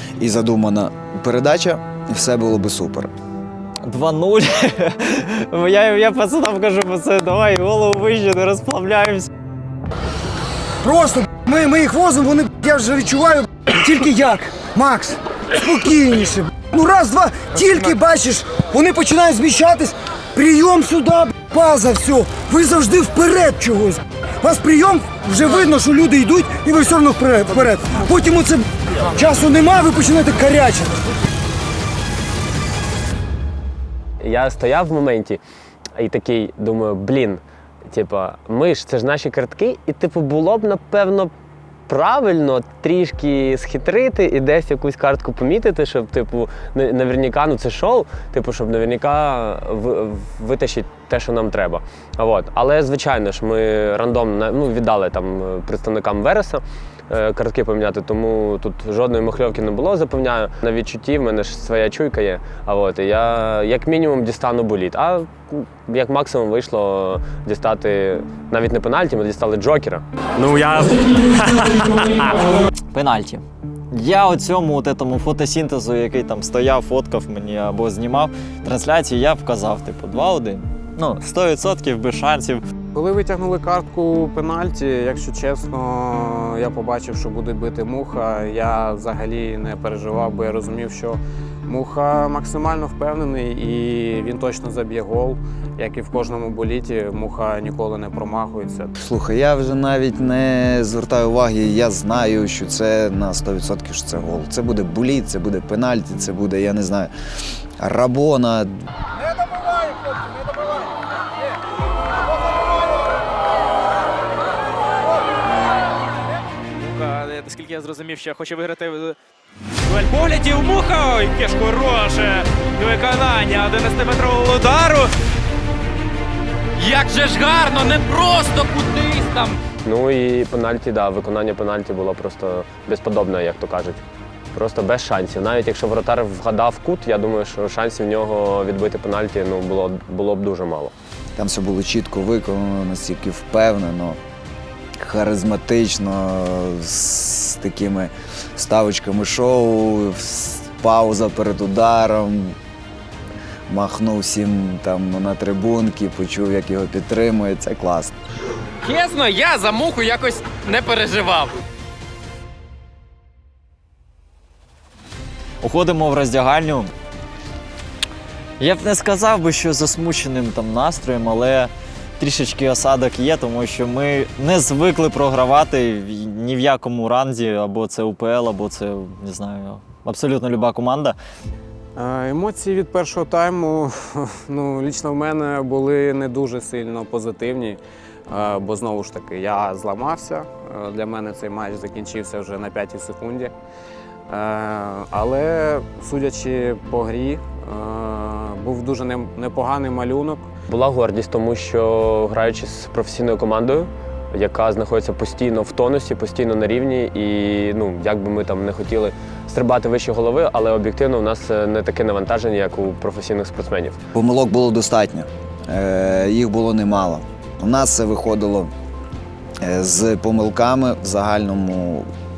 і задумана передача, все було би супер. 2-0. я, я пацанам кажу, пацани, давай голову вище, не розплавляємося. Просто ми, ми їх возимо, вони я вже відчуваю тільки як. Макс, спокійніше. Ну раз, два, тільки бачиш, вони починають зміщатись. Прийом сюди, база, все. Ви завжди вперед чогось. У вас прийом, вже видно, що люди йдуть, і ви все одно вперед. вперед. Потім оце часу немає, ви починаєте карячити. Я стояв в моменті і такий думаю, блін, типа, ми ж це ж наші картки, і типу було б напевно. Правильно трішки схитрити і десь якусь картку помітити, щоб, типу, на- наверняка, ну це шоу, типу, щоб наверняка ви- витащити те, що нам треба. А от. Але, звичайно ж, ми рандомно ну, віддали там е, представникам Вереса картки поміняти, тому тут жодної махльовки не було, запевняю. На відчутті в мене ж своя чуйка є. А от я як мінімум дістану боліт. А як максимум вийшло дістати навіть не пенальті, ми дістали Джокера. Ну я Пенальті. Я оцьому от этому фотосінтезу, який там стояв, фоткав мені або знімав трансляцію, я вказав, типу, 2-1. Ну, 100% без шансів. Коли витягнули картку пенальті, якщо чесно, я побачив, що буде бити муха. Я взагалі не переживав, бо я розумів, що муха максимально впевнений і він точно заб'є гол. Як і в кожному боліті, муха ніколи не промахується. Слухай, я вже навіть не звертаю уваги, я знаю, що це на 100% що це гол. Це буде буліт, це буде пенальті, це буде, я не знаю, рабона. Наскільки я зрозумів, що хоче виграти дуель поглядів. Муха! Ой, яке ж хороше виконання 11-метрового удару. Як же ж гарно, не просто кудись там. Ну і пенальті, да, виконання пенальті було просто безподобне, як то кажуть. Просто без шансів. Навіть якщо воротар вгадав кут, я думаю, що шансів в нього відбити пенальті ну, було, було б дуже мало. Там все було чітко виконано, настільки впевнено, харизматично, з такими ставочками шоу, пауза перед ударом. Махнув всім там на трибунки, почув, як його підтримують. Це класно. Чесно, я за муху якось не переживав. Уходимо в роздягальню. Я б не сказав би, що засмученим там настроєм, але трішечки осадок є, тому що ми не звикли програвати ні в якому ранзі, або це УПЛ, або це не знаю, абсолютно люба команда. Е, Емоції від першого тайму, ну, лічно в мене були не дуже сильно позитивні, е, бо знову ж таки я зламався. Е, Для мене цей матч закінчився вже на п'ятій секунді. Е, Але судячи по грі, е, був дуже непоганий малюнок. Була гордість, тому що граючи з професійною командою, яка знаходиться постійно в тонусі, постійно на рівні, і ну, як би ми там не хотіли стрибати вище голови, але об'єктивно у нас е, не таке навантаження, як у професійних спортсменів. Помилок було достатньо, їх було немало. У нас це виходило з помилками в загальному,